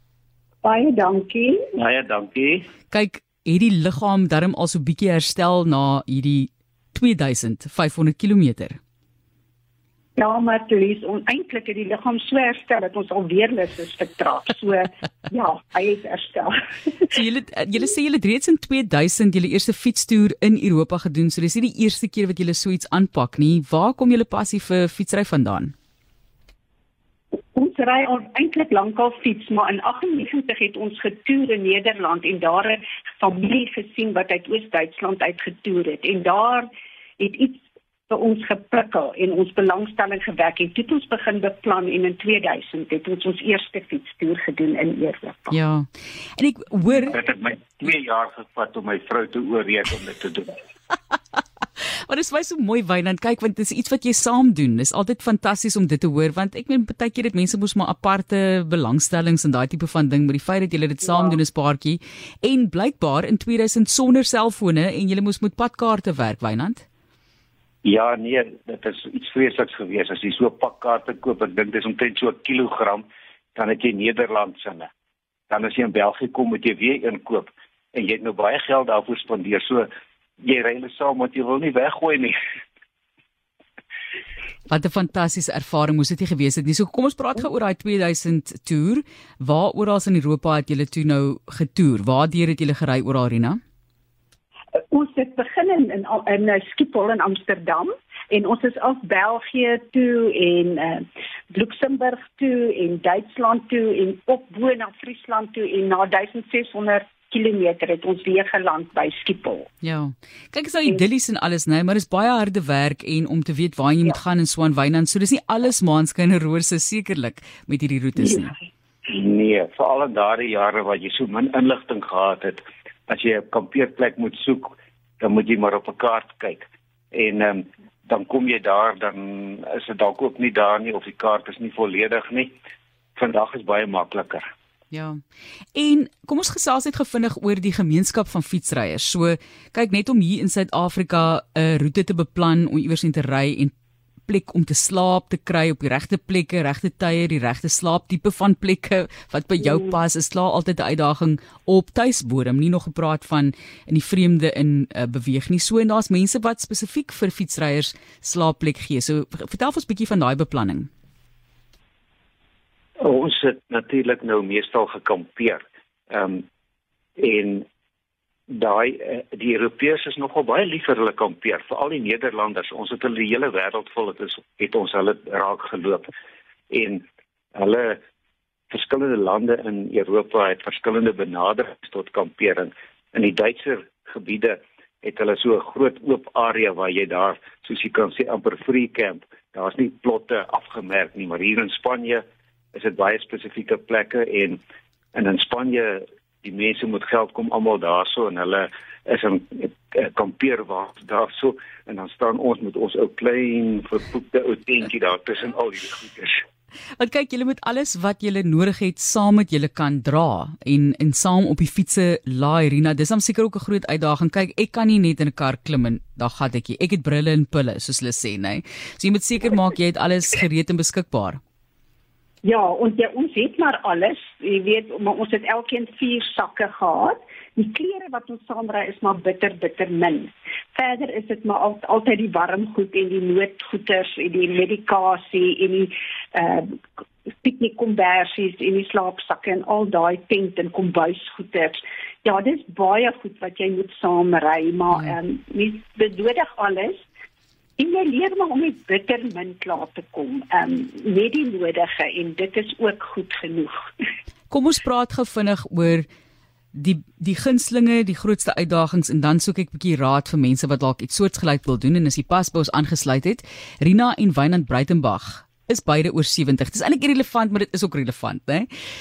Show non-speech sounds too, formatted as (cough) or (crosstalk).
Baie dankie. Baie dankie. Kyk, hierdie liggaam darm al so bietjie herstel na hierdie 2500 km. Ja, maar Lies, eintlik het die liggaam so herstel dat ons alweer lus is vir trap. So (laughs) ja, hy het herstel. (laughs) so julle julle sê julle het reeds in 2000 julle eerste fietstoer in Europa gedoen. So dis nie die eerste keer wat julle so iets aanpak nie. Waar kom julle passie vir fietsry vandaan? Ons ry al eintlik lankal fiets, maar in 98 het ons getoer in Nederland en daar 'n familie gesien wat uit Oos-Duitsland uitgetoer het en daar het iets vir ons geprikkel en ons belangstelling gewek en dit ons begin beplan en in 2000 het ons ons eerste fietstoer gedoen in Europa. Ja. En ek hoor dit het my 2 jaar gevat om my vrou te oorreed om dit te doen. (laughs) Maar dit is baie so mooi Wynand kyk want dit is iets wat jy saam doen. Dit is altyd fantasties om dit te hoor want ek meen baie keer dit mense mos maar aparte belangstellings en daai tipe van ding, maar die feit dat julle dit saam ja. doen is paartjie en blykbaar in 2000 sonder selfone en julle moes met padkaarte werk Wynand. Ja, nee, dit is iets vreesliks gewees as jy so 'n pak kaarte koop, ek dink dis omtrent so 'n kilogram, dan het jy Nederland sinne. Dan as jy in België kom, moet jy weer een koop en jy het nou baie geld daarvoor spandeer. So jy ry net saam met jy wil nie weggooi nie. (laughs) Wat 'n fantastiese ervaring moes dit gewees het nie. So kom ons praat gou oor daai 2000 toer. Waar oral in Europa het julle toe nou getoer? Waar deur het julle gery oor Arena? ons het begin in in, in uh, Schiphol in Amsterdam en ons is af België toe en uh, Luxemburg toe en Duitsland toe en op bo na Friesland toe en na 1600 kilometer het ons weer geland by Schiphol. Ja. Kyk nou idillies en alles, nee, maar dit is baie harde werk en om te weet waar jy ja. moet gaan in Swan Wynand, so dis nie alles maanskyn en rose sekerlik met hierdie roetes nie. Nee, nee veral in daardie jare wat jy so min inligting gehad het as jy 'n kampeerplek moet soek, dan moet jy maar op 'n kaart kyk. En ehm um, dan kom jy daar dan is dit dalk ook nie daar nie of die kaart is nie volledig nie. Vandag is baie makliker. Ja. En kom ons gesels net gevindig oor die gemeenskap van fietsryers. So kyk net om hier in Suid-Afrika 'n roete te beplan om iewers in te ry en plek om te slaap te kry op die regte plekke, regte tye, die regte slaaptipe van plekke wat by jou mm. pas, is klaar altyd 'n uitdaging op tuisbodem, nie nog gepraat van in die vreemde in uh, beweeg nie. So en daar's mense wat spesifiek vir fietsryers slaapplek gee. So vertel ons 'n bietjie van daai beplanning. Ons het natuurlik nou meestal gekampeer. Ehm um, en daai eh, die Europeërs is nogal baie lief vir hulle kampeer, veral die Nederlanders. Ons het hulle die hele wêreld vol het, is, het ons hulle raak geloop. En hulle verskillende lande in Europa het verskillende benaderings tot kampering. In die Duitse gebiede het hulle so 'n groot oop area waar jy daar, soos jy kan sê, amper free camp. Daar's nie plotte afgemerk nie, maar hier in Spanje is dit baie spesifieke plekke en en in Spanje die mense moet geld kom almal daarso en hulle is 'n kampeer waar daarso en dan staan ons met ons ou klein verpoekte ou tentjie daar tussen al hierdie goeders. Want kyk, julle moet alles wat julle nodig het saam met julle kan dra en en saam op die fietsse laai Rina. Dis hom seker ook 'n groot uitdaging. Kyk, ek kan nie net in 'n kar klim en dan gat ek. Ek het brille en pille, soos hulle sê, nê. So jy moet seker maak jy het alles gereed en beskikbaar. Ja, ons ja, ons het maar alles. Jy weet, maar ons het elkeen vier sakke gehad. Die klere wat ons saamry is maar bitter bitter min. Verder is dit maar al, altyd die warm goed en die noodgoeders en die medikasie en die uh piknikkombersies en die slaapsakke en al daai tent en kombuisgoeders. Ja, dis baie goed wat jy moet saamry, maar ja. ehm um, nie benodig alles En jy leer maar om met bitter min klaar te kom. Ehm um, net die nodige en dit is ook goed genoeg. (laughs) Kom ons praat gou vinnig oor die die gunstlinge, die grootste uitdagings en dan soek ek 'n bietjie raad vir mense wat dalk iets soortgelyk wil doen en as jy pas by ons aangesluit het. Rina en Wynand Breitenberg. Is beide oor 70. Dis eintlik irrelevant, maar dit is ook relevant, né?